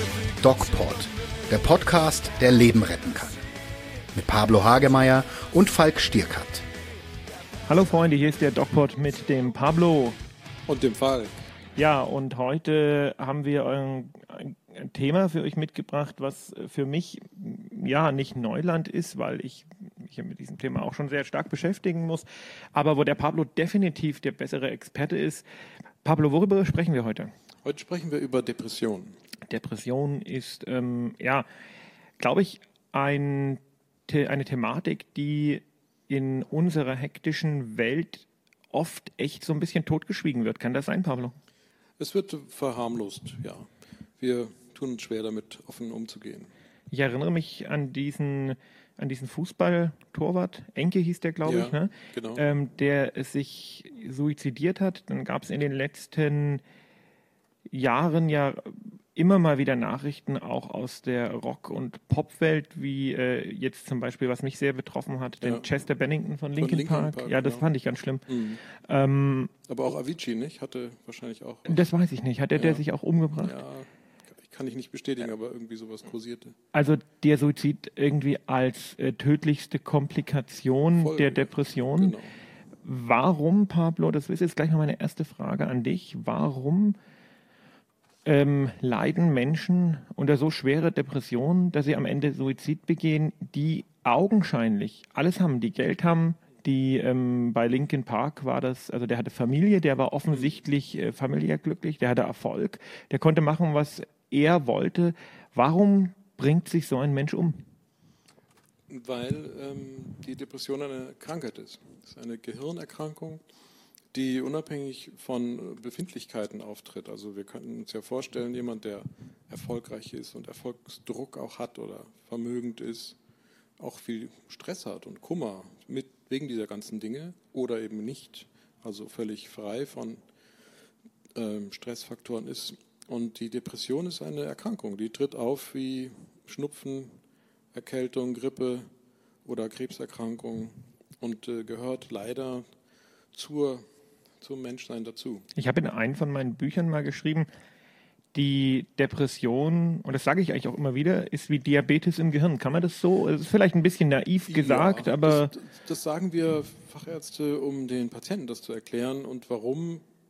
DocPod, der Podcast, der Leben retten kann. Mit Pablo Hagemeyer und Falk Stierkat. Hallo Freunde, hier ist der DocPod mit dem Pablo. Und dem Falk. Ja, und heute haben wir ein, ein Thema für euch mitgebracht, was für mich ja nicht Neuland ist, weil ich mich mit diesem Thema auch schon sehr stark beschäftigen muss, aber wo der Pablo definitiv der bessere Experte ist. Pablo, worüber sprechen wir heute? Heute sprechen wir über Depressionen. Depression ist, ähm, ja, glaube ich, ein, eine Thematik, die in unserer hektischen Welt oft echt so ein bisschen totgeschwiegen wird. Kann das sein, Pablo? Es wird verharmlost, ja. Wir tun uns schwer damit, offen umzugehen. Ich erinnere mich an diesen, an diesen Fußballtorwart, Enke hieß der, glaube ja, ich, ne? genau. ähm, der sich suizidiert hat. Dann gab es in den letzten Jahren ja immer mal wieder Nachrichten auch aus der Rock- und Popwelt, wie äh, jetzt zum Beispiel, was mich sehr betroffen hat, den Ja. Chester Bennington von Von Linkin, Linkin Park. Park, Ja, das genau. fand ich ganz schlimm. Mhm. Ähm, Aber auch Avicii, nicht? Hatte wahrscheinlich auch. das weiß ich nicht. Hat der, der Ja. sich auch umgebracht? Ja, kann ich nicht bestätigen, aber irgendwie sowas kursierte. Also der Suizid irgendwie als äh, tödlichste Komplikation Folge, der Depression. Genau. Warum, Pablo, das ist jetzt gleich noch meine erste Frage an dich, warum ähm, leiden Menschen unter so schwere Depressionen, dass sie am Ende Suizid begehen, die augenscheinlich alles haben, die Geld haben, die ähm, bei Linkin Park war das, also der hatte Familie, der war offensichtlich äh, familiär glücklich, der hatte Erfolg, der konnte machen, was er wollte. Warum bringt sich so ein Mensch um? Weil ähm, die Depression eine Krankheit ist. Es ist eine Gehirnerkrankung, die unabhängig von Befindlichkeiten auftritt. Also wir könnten uns ja vorstellen, jemand, der erfolgreich ist und Erfolgsdruck auch hat oder vermögend ist, auch viel Stress hat und Kummer mit, wegen dieser ganzen Dinge oder eben nicht, also völlig frei von ähm, Stressfaktoren ist. Und die Depression ist eine Erkrankung, die tritt auf wie Schnupfen, Erkältung, Grippe oder Krebserkrankung und äh, gehört leider zur, zum Menschsein dazu. Ich habe in einem von meinen Büchern mal geschrieben, die Depression, und das sage ich eigentlich auch immer wieder, ist wie Diabetes im Gehirn. Kann man das so? Es ist vielleicht ein bisschen naiv gesagt, Ja, aber Das, das sagen wir Fachärzte, um den Patienten das zu erklären und warum